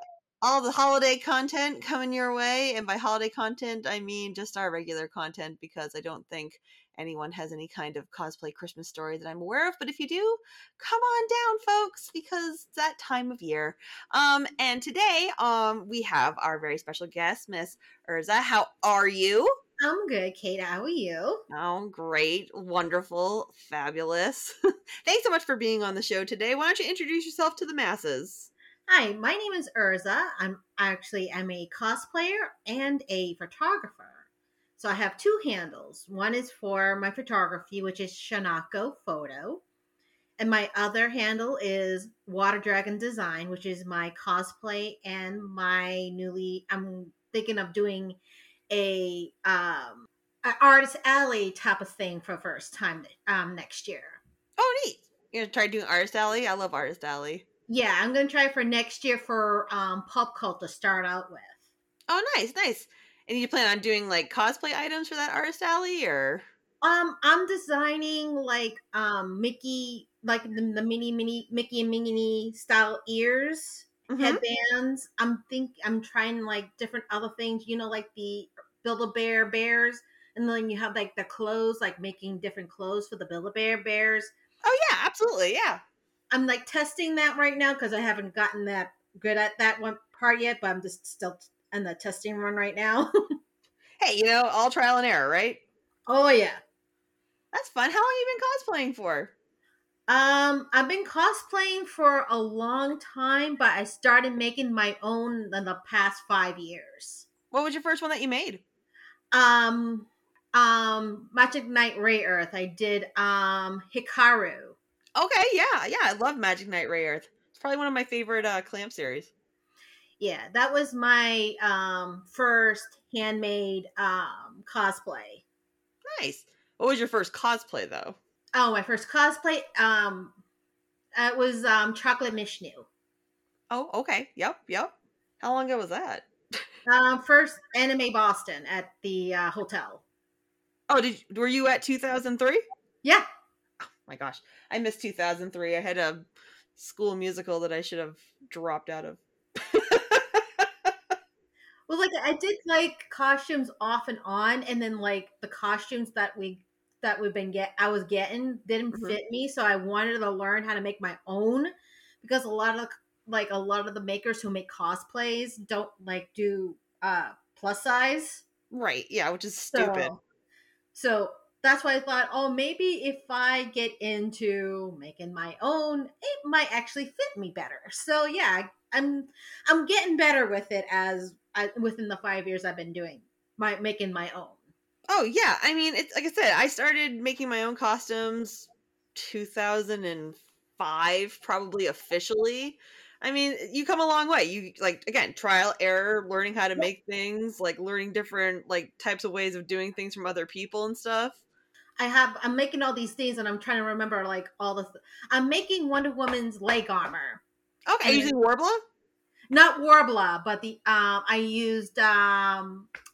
All the holiday content coming your way. And by holiday content, I mean just our regular content because I don't think anyone has any kind of cosplay Christmas story that I'm aware of. But if you do, come on down, folks, because it's that time of year. Um, and today, um, we have our very special guest, Miss Urza. How are you? I'm good, Kate. How are you? Oh, great, wonderful, fabulous. Thanks so much for being on the show today. Why don't you introduce yourself to the masses? Hi, my name is Urza. I'm actually I'm a cosplayer and a photographer. So I have two handles. One is for my photography, which is Shanako Photo. And my other handle is Water Dragon Design, which is my cosplay and my newly I'm thinking of doing a um an artist alley type of thing for first time um next year. Oh, neat. You're gonna try doing Artist Alley? I love Artist Alley. Yeah, I'm gonna try for next year for um pop cult to start out with. Oh, nice, nice. And you plan on doing like cosplay items for that Artist Alley or? Um, I'm designing like um Mickey, like the, the mini mini Mickey and Minnie style ears, Mhm. headbands. I'm think I'm trying like different other things. You know, like the Build a Bear bears, and then you have like the clothes, like making different clothes for the Build a Bear bears. Oh yeah, absolutely, yeah. I'm like testing that right now because I haven't gotten that good at that one part yet, but I'm just still in the testing run right now. Hey, you know, all trial and error, right? oh yeah. That's fun. How long you been cosplaying for? Um, I've been cosplaying for a long time, but I started making my own in the past five years. What was your first one that you made? Um, um, Magic Knight Rayearth. I did um Hikaru. Okay, yeah, yeah. I love Magic Knight Rayearth. It's probably one of my favorite uh CLAMP series. Yeah, that was my um first handmade um cosplay. Nice. What was your first cosplay though? Oh, my first cosplay. Um, it was um Chocolate Mishnu. Oh, okay. Yep, yep. How long ago was that? Um, first anime Boston at the uh, hotel. Oh, did were you at 2003? Yeah. My gosh, I missed 2003. I had a school musical that I should have dropped out of. Well, like I did like costumes off and on, and then like the costumes that we that we've been get I was getting didn't Mhm. fit me, so I wanted to learn how to make my own because a lot of like a lot of the makers who make cosplays don't like do uh plus size. Right. Yeah, which is stupid. So, so that's why I thought, oh, maybe if I get into making my own, it might actually fit me better. So yeah, I'm I'm getting better with it as I, within the five years I've been doing my making my own. Oh yeah, I mean, it's like I said, I started making my own costumes 2005, probably officially. I mean, you come a long way. You like again, trial error, learning how to make things, like learning different like types of ways of doing things from other people and stuff. I have I'm making all these things and I'm trying to remember like all the. Th- I'm making Wonder Woman's leg armor, Okay, using Worbla? Not Worbla, but the um I used um